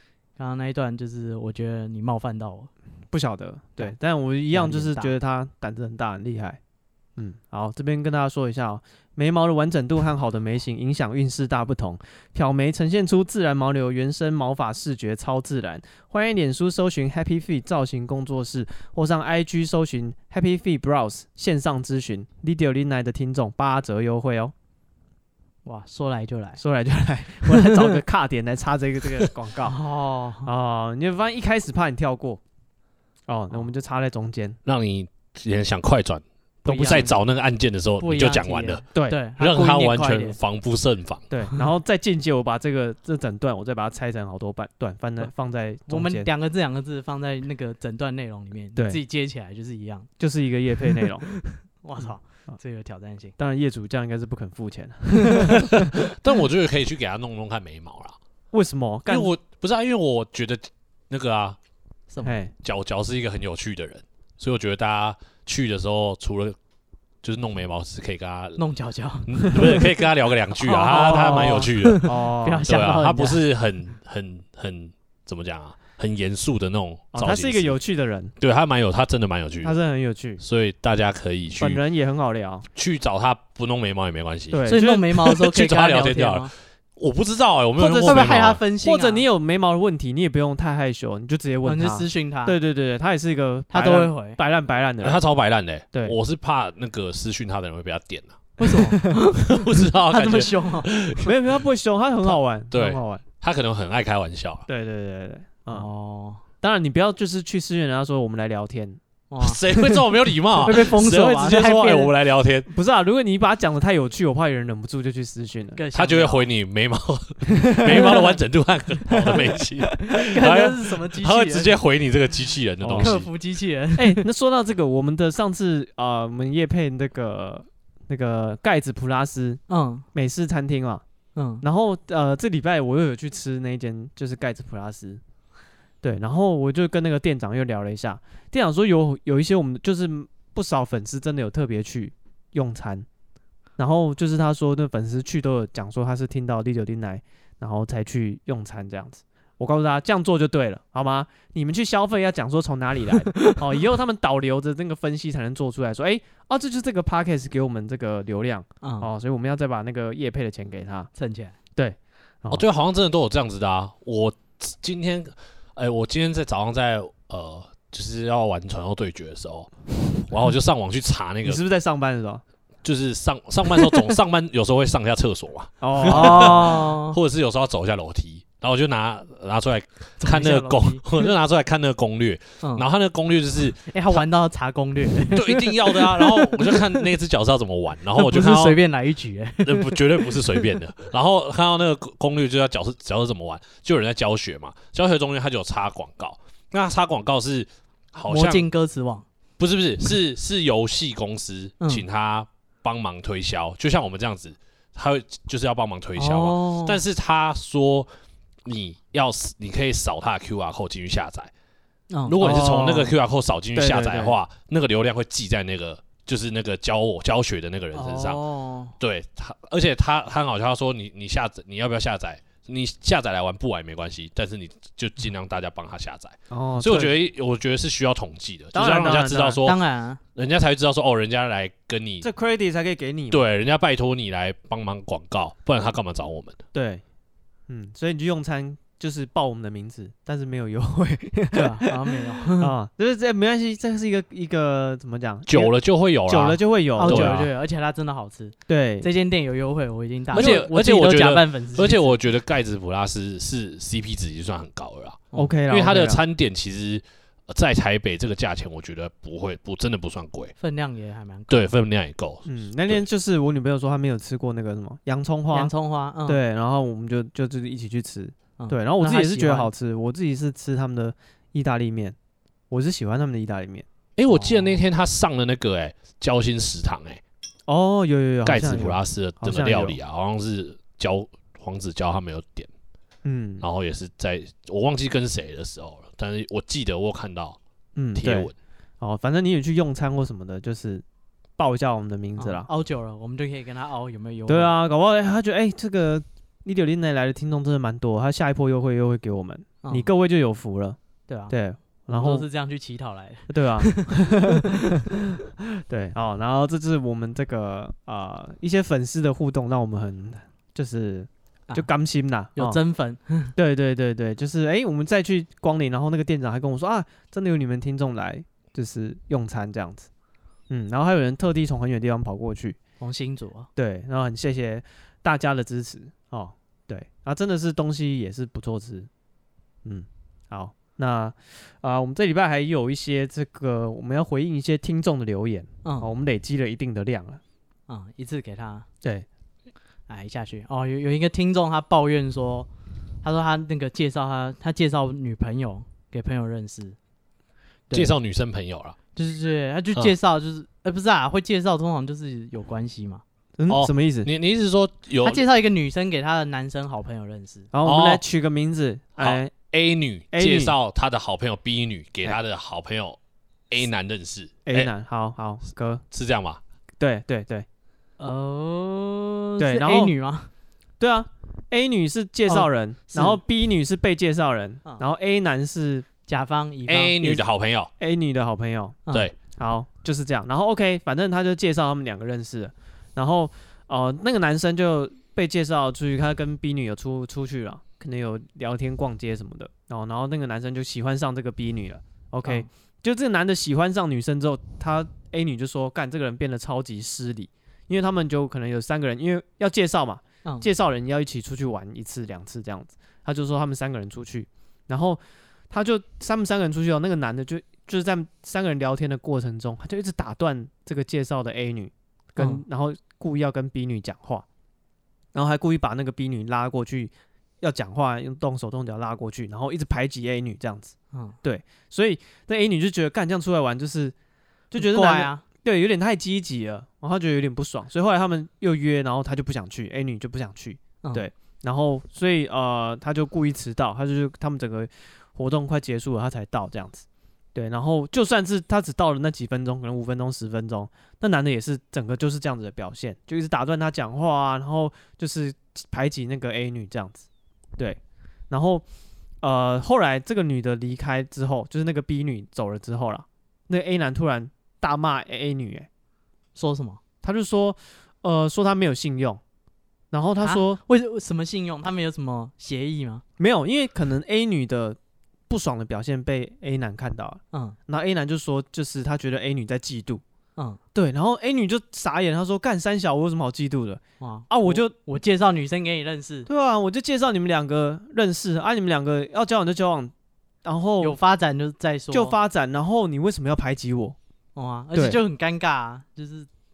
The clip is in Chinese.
刚刚那一段就是我觉得你冒犯到我。不晓得，对对，但我一样压力就是很大觉得他胆子很大，很厉害。嗯，好，这边跟大家说一下哦，眉毛的完整度和好的眉形影响运势大不同。挑眉呈现出自然毛流，原生毛发视觉超自然。欢迎脸书搜寻 Happy Feet 造型工作室，或上 IG 搜寻 Happy Feet Brows 线上咨询。l i d i o l i n a 的听众八折优惠哦。哇，说来就来。说来就来，我来找个卡点来插这个这个广 告哦，哦。你会发现一开始怕你跳过，哦，那我们就插在中间。让你也想快转，都不一样在找那个按键的时候不你一就样讲完了，对对，让故意他念完快一全点防不胜防。对，然后再间接我把这 个这整段，我再把它拆成好多半段，放在放在我中们间，两个字两个字放在那个整段内容里面，你对自己接起来就是一样。就是一个业配内 容。我操嗯，这有挑战性。当然业主这样应该是不肯付钱的，但我觉得可以去给他弄弄看眉毛啦，为什么？因干为我不是啊，因为我觉得那个啊，什么？哎，角角是一个很有趣的人，所以我觉得大家去的时候，除了就是弄眉毛是可以跟他，弄脚脚，嗯 不是可以跟他聊个两句哦 啊，他他蛮有趣的，哦 不要对吓到啊，人他不家是很很很怎么讲啊，很严肃的那种哦造型师、他是一个有趣的人，对他蛮有，他真的蛮有趣他的，是很有趣，所以大家可以本去人也很好聊，去找他，不弄眉毛也没关系。对，所以就是弄眉毛的时候可以去找跟他聊聊天就好了吗？我不知道哎、我没有或者会弄过不眉会毛害他啊，分心啊？或者你有眉毛的问题，你也不用太害羞，你就直接哦，问你就他。私讯他，对对对对，他也是一个他摆都烂会回。摆烂摆烂的哎他人，超白烂的、欸对我是怕那个私讯他的人会被他点啊， 为什么不知道他感这觉么凶哦？没有没有，他不会凶，他很好玩，对很好玩，他可能很爱开玩笑啊。对对对对对，啊，哦，当然你不要就是去私讯人家说我们来聊天，哇，谁会这么没有礼 貌、啊会？被 封谁锁会啊直接那还说哎、变我们来聊天？不是啊，如果你把它讲的太有趣，我怕有人忍不住就去私 讯了。更他就会回你眉毛 眉毛的完整度和好 的眉形，想聊，看这是什么机器啊他会人？直接回你这个机器人的东 哦客西。服机器人，哎、那说到这个，我们的上次啊、呃我们叶配那个那个盖子普拉斯嗯美式餐厅啊嘛，嗯，然后呃，这礼拜我又有去吃那一间，就是盖子普拉斯。对，然后我就跟那个店长又聊了一下，店长说有有一些我们就是不少粉丝真的有特别去用餐，然后就是他说那粉丝去都有讲说他是听到第九天来，然后才去用餐这样子。我告诉他这样做就对了，好吗？你们去消费要讲说从哪里来的 哦，以后他们导流的那个分析才能做出来说，哎，哦，这就是这个 p a c k a g e 给我们这个流量嗯，哦，所以我们要再把那个业配的钱给他。趁起来，哦，对，好像真的都有这样子的啊。我今天，哎、我今天在早上在呃，就是要玩传说对决的时 候，然后我就上网去查那你个是不是在上班的时候？就是上上班的时候总 上班有时候会上一下厕所嘛， 哦，或者是有时候要走一下楼梯，然后我就拿拿出来看那个攻 走一下楼梯，我就拿出来看那个攻略，嗯然，后他那个攻略就是哎，他玩到查攻略， 就一定要的啊，然后我就看那只角色要怎么玩，然后我就不看是到随便来一局，哎，呃不绝对不是随便 的，然后看到那个攻略就要角色角色怎么玩，就有人在教学嘛，教学中间他就有插广告，那插广告是好魔像镜歌词网，不是不是是是游戏公司嗯请他帮忙推销，就像我们这样子，他会就是要帮忙推销嘛。哦，但是他说你要你可以扫他的 QR code 进去下载，嗯如果你是从那个哦 QR code 扫进去对对下载的话，那个流量会记在那个就是那个教我教学的那个人身上。哦对他，而且他他很好笑，他说你你下载你要不要下载？你下载来玩不玩也没关系，但是你就尽量大家帮他下载。哦，所以对我觉得我觉得是需要统计的，就当是然让人家知道说，当然啊，人家才会知道说哦，人家来跟你这 credit 才可以给你嘛。对，人家拜托你来帮忙广告，不然他干嘛找我们？对，嗯，所以你去用餐就是报我们的名字，但是没有优 惠对啊，好像没有，啊，就是这没关系，这是一个一个怎么讲，久了就会有啦，久了就会有，哦，对对啊对，而且它真的好吃，对这间店有优惠，我已经打，而且因为我而且自己我都觉得假扮粉丝去吃，而且我觉得盖子普拉斯是 CP 值已经算很高了啦，嗯啊哦，OK 了，因为它的 OK 啦餐点其实呃在台北这个价钱，我觉得不会不真的不算贵，分量也还蛮够，对，分量也够。嗯，那天就是我女朋友说她没有吃过那个什么洋葱花洋，葱花，嗯，对，然后我们就就就是一起去吃，嗯对，然后我那自己她也是喜觉得欢好吃，我自己是吃他们的意大利面，我是喜欢他们的意大利面。哎，我记得那天他上了那个哎交心食堂哎哦，有有有，好盖子像普有拉斯的整好个像料有理啊，好像是教黄子佼他们有点。嗯然后也是在我忘记跟谁的时候了，但是我记得我有看到嗯，贴对文，哦，反正你也去用餐或什么的，就是报一下我们的名字啦哦。熬久了，我们就可以跟他熬有没有优惠，对，啊，搞不好、哎他觉得哎、这个一九零年来的听众真的蛮多，他下一波优惠又会给我们，你各位就有福了。嗯对哦啊，对，我们然都后是这样去乞讨来的，对 啊，对，好，然后这是我们这个啊、呃一些粉丝的互动，让我们很就是啊就甘心啦。有哦真粉，对对对对，就是哎、我们再去光临，然后那个店长还跟我说啊，真的有你们听众来就是用餐这样子。嗯，然后还有人特地从很远地方跑过去，红新组啊，对，然后很谢谢大家的支持哦。对，啊，真的是东西也是不错吃。嗯，好，那啊、我们这礼拜还有一些这个我们要回应一些听众的留言，好、我嗯们累积了一定的量了。嗯，一次给他对，来下去，哦，有有一个听众他抱怨说，他说他那个介绍他他介绍女朋友给朋友认识，对介绍女生朋友啦。就是对，他就嗯介绍就是，呃，不是啊，会介绍通常就是有关系嘛。嗯，哦什么意思？你你意思是说有他介绍一个女生给他的男生好朋友认识，然后我们来哦取个名字，好哎， A 女 A 介女绍她的好朋友 B 女给她的好朋友 A 男认识 A 哎男，好好哥，是这样吗？对对对哦，对是然 A 后女吗？ 对啊，A 女是介哦绍人，是然后 B 女是被介绍人，嗯然后 A 男是甲方乙方啊 A 女的好朋友 A 女的好朋友，嗯对好，就是这样。然后 OK，反正他就介绍他们两个认识了。然后呃，那个男生就被介绍出去，他跟 B 女有出出去了，可能有聊天、逛街什么的。哦然后，然后那个男生就喜欢上这个 B 女了。OK，、嗯就这个男的喜欢上女生之后，他 A 女就说：“干，这个人变得超级失礼。”因为他们就可能有三个人，因为要介绍嘛，嗯介绍人要一起出去玩一次、两次这样子。他就说他们三个人出去，然后他就他们三个人出去哦，那个男的就就是在三个人聊天的过程中，他就一直打断这个介绍的 A 女，跟、嗯然后故意要跟 B 女讲话，然后还故意把那个 B 女拉过去要讲话，用动手动脚拉过去，然后一直排挤 A 女这样子。嗯，所以那 A 女就觉得干这样出来玩就是就觉得男怪的啊，对，有点太积极了，然后他觉得有点不爽，所以后来他们又约，然后他就不想去，A 女就不想去，嗯对，然后所以呃，他就故意迟到，他就是他们整个活动快结束了，他才到这样子，对，然后就算是他只到了那几分钟，可能五分钟、十分钟，那男的也是整个就是这样子的表现，就一直打断他讲话啊，然后就是排挤那个 A 女这样子，对，然后呃，后来这个女的离开之后，就是那个 B 女走了之后啦，那个 A 男突然大骂 A 女、欸，说什么？他就说，呃，说他没有信用，然后他啊说、为什什么信用？他们有什么协议吗？没有，因为可能 A 女的不爽的表现被 A 男看到了，嗯然后 A 男就说，就是他觉得 A 女在嫉妒，嗯，对，然后 A 女就傻眼，她说干三小我有什么好嫉妒的哇啊？我就我介绍女生给你认识，对啊，我就介绍你们两个认识啊，你们两个要交往就交往，然有后发展就再说，哦就发展，然后你为什么要排挤我？哦啊，而对且就很尴尬啊，就是